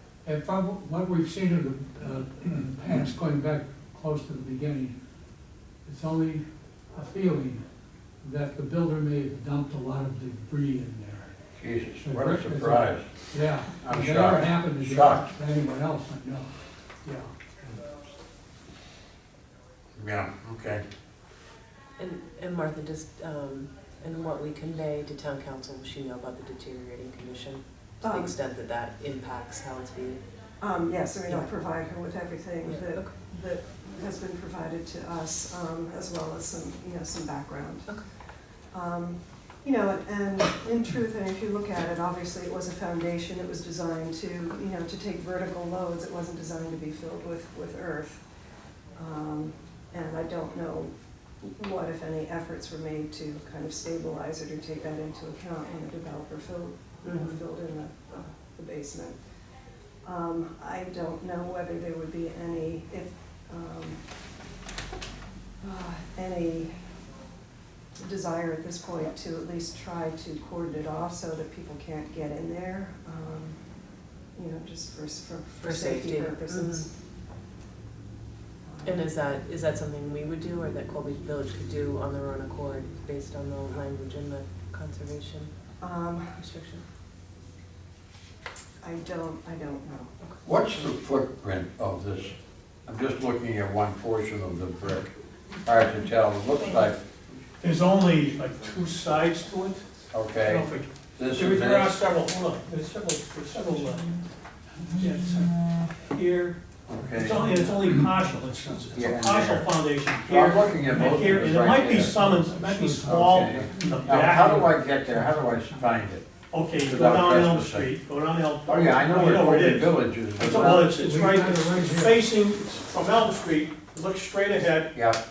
And from what we've seen in the uh, in the past, going back close to the beginning, it's only a feeling that the builder may have dumped a lot of debris in there. Jesus, what a surprise. Yeah. I'm If that ever shocked. happened to Shocked. to anyone else, I know, yeah. Yeah, okay. And, and Martha, does, um, and what we convey to town council, will she know about the deteriorating condition? To the Um, extent that that impacts how it's viewed? Um, yes, I mean, I'll Yeah. provide her with everything that, Okay. that has been provided to us, um, as well as some, you know, some background. Okay. Um, you know, and in truth, and if you look at it, obviously it was a foundation, it was designed to, you know, to take vertical loads, it wasn't designed to be filled with, with earth. Um, and I don't know what, if any, efforts were made to kind of stabilize it or take that into account when the developer filled, you know, Mhm. filled in the, uh, the basement. Um, I don't know whether there would be any, if, um, uh, any desire at this point to at least try to cordon it off so that people can't get in there, um, you know, just for, s- for, for For safety safety. Mm-hmm. purposes. Um, And is that, is that something we would do or that Colby Village could do on their own accord based on the language in the conservation Um, restriction? I don't, I don't know. What's the footprint of this? I'm just looking at one portion of the brick. Hard to tell, it looks like, There's only like two sides to it. I okay, don't think- this There is there are this, several, hold on, there's several, there's several, uh, yeah, it's, uh, here. It's okay. only, it's only partial, it's, it's Yeah, a and partial there. foundation I'm here. looking at And both of here, these and there right might be there. some, it might be small Okay. in the Now, back. how do I get there? How do I find it? Okay, go Without down Elm trespassing. Street, go down Elm. Oh, yeah, I know You where it Golden is. Village is. It's, well, it's, it's We've right, got it right it's here. facing from Elm Street, look straight ahead, Yeah,